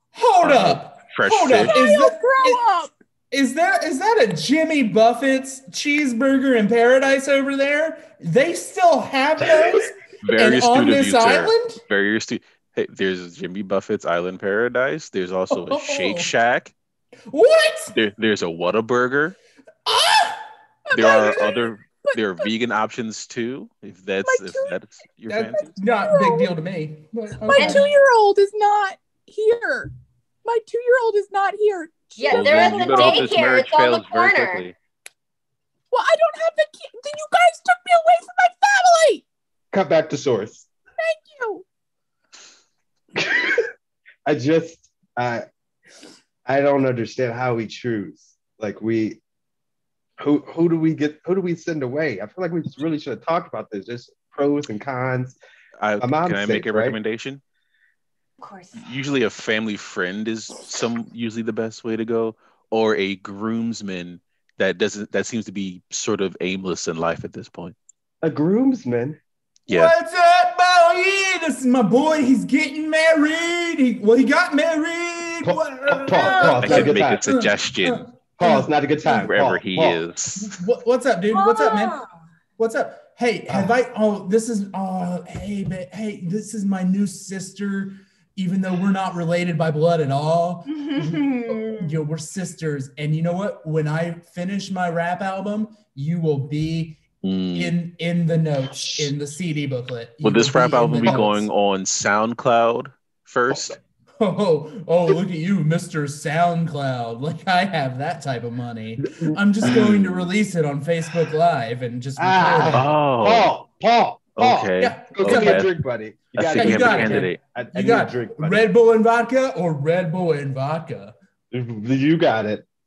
Hold Uh, up? fresh Hold fish. up! Is Kyle, that, grow is- up. is that is that a Jimmy Buffett's cheeseburger in paradise over there? They still have those, Very and on astute of this you, sir. island. Very astute. Hey, there's Jimmy Buffett's Island Paradise. There's also a Oh. Shake Shack. What? There, there's a Whataburger. Ah! There are But- other there are vegan options too. If that's My if that's your That's fancy. not big deal to me. but My two-year-old is not here. My two-year-old is not here. She Yeah, doesn't they're have at the you this daycare. marriage It's on the very corner. quickly. Well, I don't have the kid. Then you guys took me away from my family. Cut back to source. Thank you. I just I I don't understand how we choose. Like we who who do we get who do we send away? I feel like we just really should have talked about this. Just pros and cons. I, My can mom's I make sick, a right? recommendation? Of course. Usually, a family friend is some usually the best way to go, or a groomsman that doesn't that seems to be sort of aimless in life at this point. A groomsman. Yeah, What's up, boy? Yes, my boy, he's getting married. He, well, he got married. Pa- What- pa- pa- I Not a could make time. a suggestion Paul, it's not a good time. wherever Paul, he Paul. is. What, what's up, dude? What's up, man? What's up? Hey, have I? Oh, this is. Oh, hey, ba- hey, this is my new sister. Even though we're not related by blood at all, yo, we're sisters. And you know what? When I finish my rap album, you will be Mm. in in the notes in the CD booklet. You Will this will rap in album be notes. going on SoundCloud first? Oh, oh, look at you, Mr. SoundCloud. Like I have that type of money. I'm just going to release it on Facebook Live and just record Ah. it. Oh, Paul, Paul, Paul. okay. Yeah, Go get me a drink, buddy. You got think you we it. have got a it. candidate. I, I You got a drink, buddy. Red Bull and vodka or Red Bull and vodka? You got it.